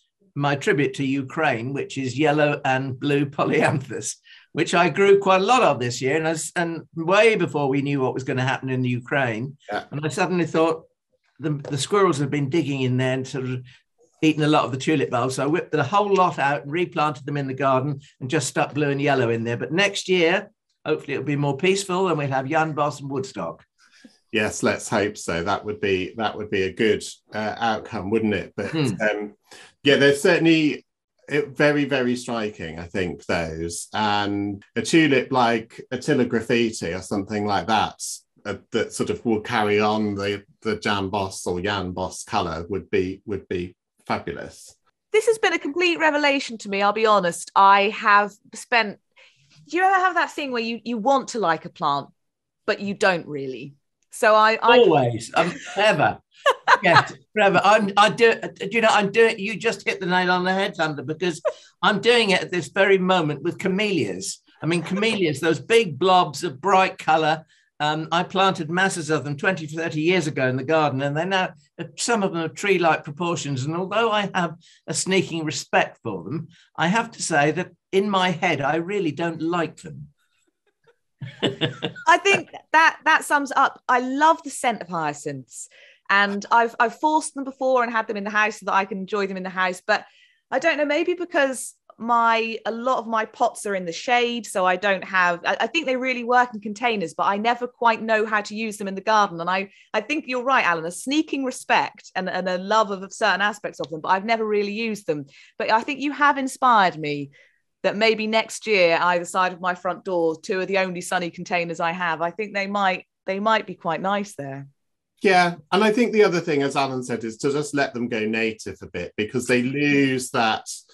my tribute to Ukraine, which is yellow and blue polyanthus, which I grew quite a lot of this year, and as, and way before we knew what was going to happen in the Ukraine. Yeah. And I suddenly thought the, the squirrels had been digging in there and sort of eaten a lot of the tulip bulbs. So I whipped the whole lot out and replanted them in the garden and just stuck blue and yellow in there. But next year, hopefully, it'll be more peaceful, and we'll have Jan Bos and Woodstock. Yes, let's hope so. That would be that would be a good uh, outcome, wouldn't it? But hmm. um, yeah, there's certainly it, very very striking. I think those and a tulip like Attila graffiti or something like that uh, that sort of will carry on the the Jan Bos or Jan Bos color would be would be fabulous. This has been a complete revelation to me. I'll be honest. I have spent. Do you ever have that thing where you you want to like a plant, but you don't really? So I, I always, I'm ever, yes, forever. I'm, I do, you know, I'm doing. You just hit the nail on the head, Thordis, because I'm doing it at this very moment with camellias. I mean, camellias, those big blobs of bright color. Um, I planted masses of them 20, 30 years ago in the garden, and they're now some of them are tree like proportions. And although I have a sneaking respect for them, I have to say that in my head, I really don't like them. I think that that sums up. I love the scent of hyacinths, and I've I've forced them before and had them in the house so that I can enjoy them in the house. But I don't know, maybe because my a lot of my pots are in the shade, so I don't have. I, I think they really work in containers, but I never quite know how to use them in the garden. And I I think you're right, Alan. A sneaking respect and, and a love of certain aspects of them, but I've never really used them. But I think you have inspired me that maybe next year either side of my front door two are the only sunny containers i have i think they might they might be quite nice there. Yeah, and I think the other thing, as Alan said, is to just let them go native a bit because they lose that